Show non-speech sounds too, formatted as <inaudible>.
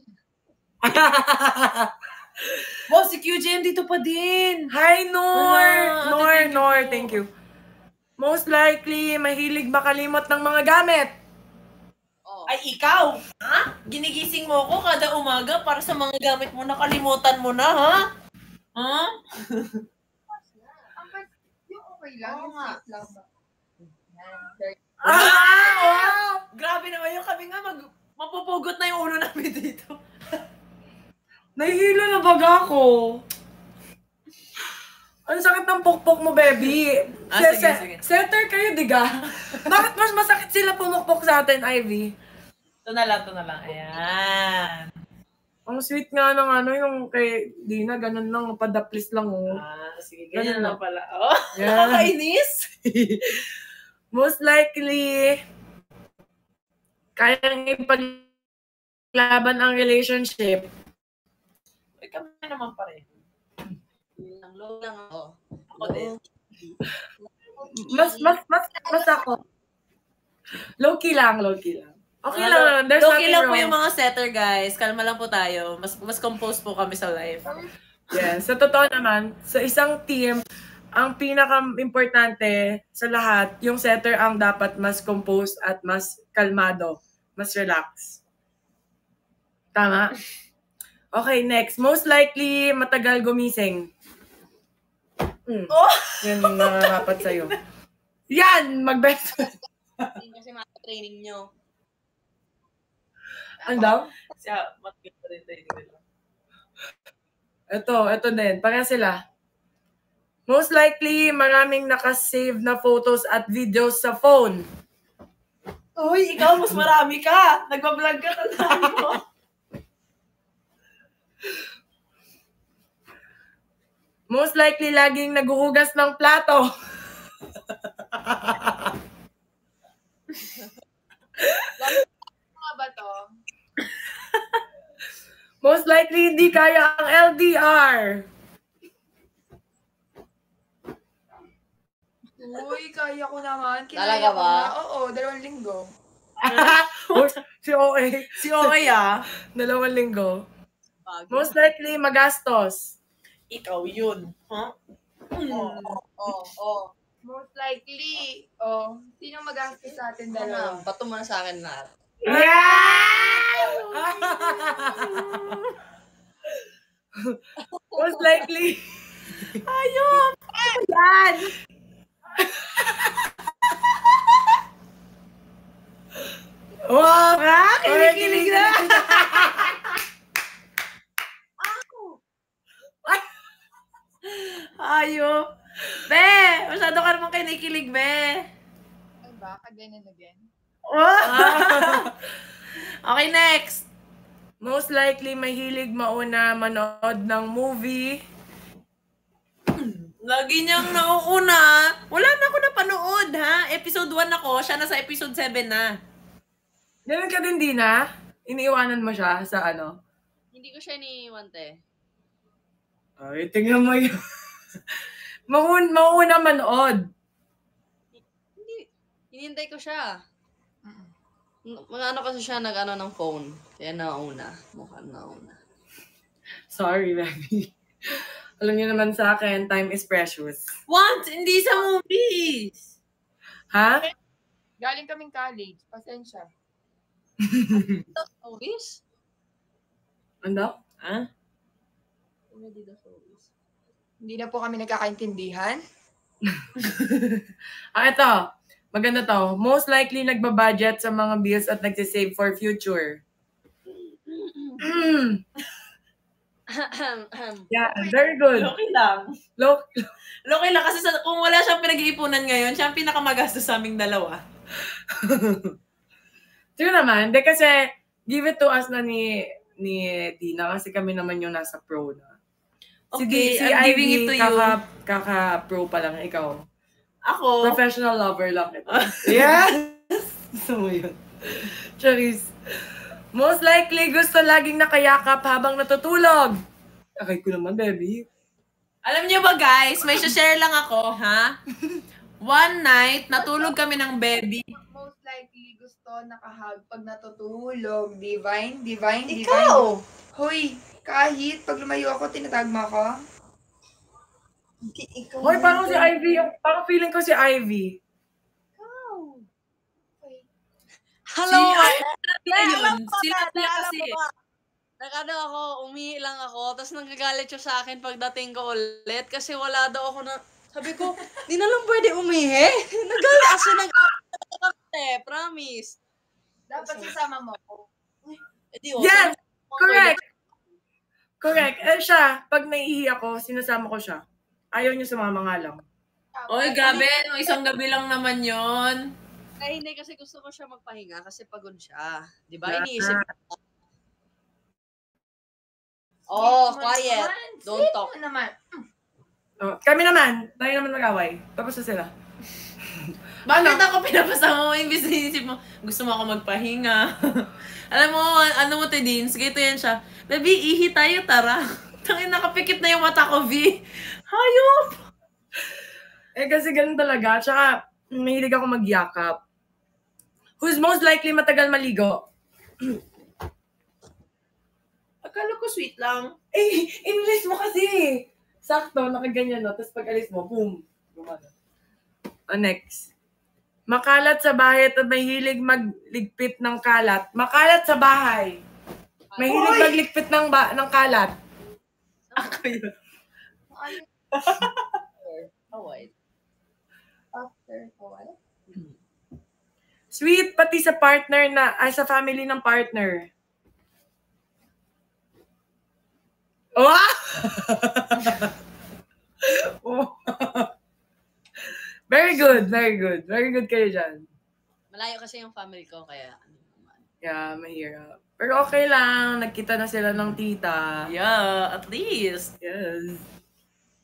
Wow, si QJM dito pa din. Hi, Nor! Ah, Nor, thank you Nor, thank you. Most likely, mahilig makalimot ng mga gamit. Oh. Ay, ikaw? Ha? Ginigising mo ako kada umaga para sa mga gamit mo nakalimutan mo na, ha? Ha? Yung okay lang, yung sweet lang. Ah, wow! Grabe naman yung kami nga mag mapupugot na yung ulo namin dito. Nahihilo na baga ako. Ang sakit ng pukpok mo, baby. Ah, Se- sige, sige. Setter kayo, diga? <laughs> Bakit mas masakit sila pumukpok sa atin, Ivy? Ito na lang, ito na lang. Ayan. Ang sweet nga ng ano, yung kay Dina, ganun lang, padaplis lang, oh. Ah, sige, Ganun ganyan lang. pala. Oh, <laughs> Yeah. nakakainis. <laughs> Most likely, kayang ipaglaban ang relationship. Uy, kami naman pa rin. Yun lang, low lang ako. Ako din. Mas, mas, mas, mas ako. Low-key lang, low-key lang. Okay Mga lang, low- naman. there's nothing lang po wrong. yung mga setter, guys. Kalma lang po tayo. Mas mas compose po kami sa live. Yes, sa totoo naman, sa isang team, ang pinaka-importante sa lahat, yung setter ang dapat mas composed at mas kalmado, mas relax. Tama? <laughs> Okay, next. Most likely, matagal gumising. Mm. Oh! Yan yung nakakapat sa'yo. Yan! Mag-best. Yun kasi mga training nyo. Ano daw? Siya, matagil pa rin tayo dito. Ito, ito din. Pareha sila. Most likely, maraming nakasave na photos at videos sa phone. Uy, ikaw mas marami ka. Nagpa-vlog ka, tandaan mo. <laughs> Most likely, laging naguhugas ng plato. Mga ba to? Most likely, hindi kaya ang LDR. Uy, kaya ko naman. Talaga Kinaya ko ba? na. Oo, dalawang linggo. <laughs> Si OA. Si Okay ah. <laughs> Dalawang linggo. Most likely, magastos. Ikaw yun. Ha? Oo, oo, oo. Most likely, oh, sino magastos sa atin Ano na, dalawa? bato mo na sa akin. Yeah! <laughs> Most likely. Ayun! Yan! <laughs> wow! Ah, kinikilig na. <laughs> Ayo. Be, masyado ka naman kinikilig, be. Ay ba? Again and again. <laughs> okay, next. Most likely, mahilig mauna manood ng movie. <clears throat> Lagi niyang nauuna. Wala na ako napanood, ha? Episode 1 ako, siya nasa episode 7 na. Ganun ka din, Dina? Iniiwanan mo siya sa ano? Hindi ko siya iniiwan, te. Ay, tingnan mo yun. <laughs> Maun, mauna manood. Hindi. Hinihintay ko siya. Mm. N- Mga ano kasi siya nag-ano ng phone. Kaya nauna. Mukhang nauna. Sorry, baby. Alam niyo naman sa akin, time is precious. What? Hindi sa movies. Ha? Galing kaming college. Pasensya. Always? Ano? Ah? Comedy the always. Hindi na po kami nagkakaintindihan. <laughs> Ah, ito. Maganda to. Most likely nagbabudget sa mga bills at nagsisave for future. Mm. Yeah, very good. Loki lang. Look, Loki lang kasi sa, kung wala siyang pinag-iipunan ngayon, siya ang pinakamagastos sa aming dalawa. <laughs> Siguro naman, de kasi give it to us na ni ni Tina kasi kami naman yung nasa pro na. Si, Okay, Di- si I'm giving Ivy, it to you. kaka, kaka-pro pa lang ikaw. Ako, Professional lover lang ito. <laughs> yeah! Gusto mo yun. Charis. Most likely, gusto laging nakayakap habang natutulog. Akay ko naman, baby. alam niyo ba guys, may share lang ako, ha? One night, natulog kami ng baby. Most likely gusto nakahag pag natutulog. Divine? Divine? Divine? Ikaw! Hoy, kahit pag lumayo ako, tinatag mo ako. Hindi ikaw. Hoy, parang si Ivy. Parang feeling ko si Ivy. Hello! Si yun, sila sila kasi. Nag-ano ako, umihi lang ako, tapos nagagalit siya sa akin pagdating ko ulit kasi wala daw ako na... Sabi ko, di na lang pwede umihi. <laughs> Nagalit kasi nag kami, promise. Dapat sasama mo ako. Eh di, oh, Yes! ko, Correct! Correct. Eh siya, pag naiihi ako, sinasama ko siya. Ayaw niya sumama nga lang. Oy, gabi, no, isang gabi lang naman yon. Eh, hindi kasi gusto ko siya magpahinga kasi pagod siya. Di ba? Iniisip ko. Oh, quiet. Don't talk. naman. Oh, kami naman, tayo naman nag-away. Tapos na sila. <laughs> Bakit ako pinapasa mo? Imbis na inisip mo, gusto mo ako magpahinga. <laughs> Alam mo, ano mo to din, sige to yan siya. Baby, ihi tayo, tara. <laughs> Tangin, nakapikit na yung mata ko, V. Hayop! Eh kasi ganun talaga. Tsaka, mahilig ako magyakap. Who's most likely matagal maligo? <clears throat> Akala ko sweet lang. Eh, inlist mo kasi. Sakto, nakaganyan no. Tapos pag alis mo, boom. Gumana. Oh, next. Makalat sa bahay at mahilig magligpit ng kalat. Makalat sa bahay. Mahilig Hoy! magligpit ng, ba- ng kalat. Ako yun. Ay, Oh, wait. after a while. Sweet, pati sa partner na, ay sa family ng partner. Wow! Oh. <laughs> very good, very good. Very good kayo dyan. Malayo kasi yung family ko, kaya. Yeah, mahirap. Pero okay lang, nagkita na sila ng tita. Yeah, at least. Yes.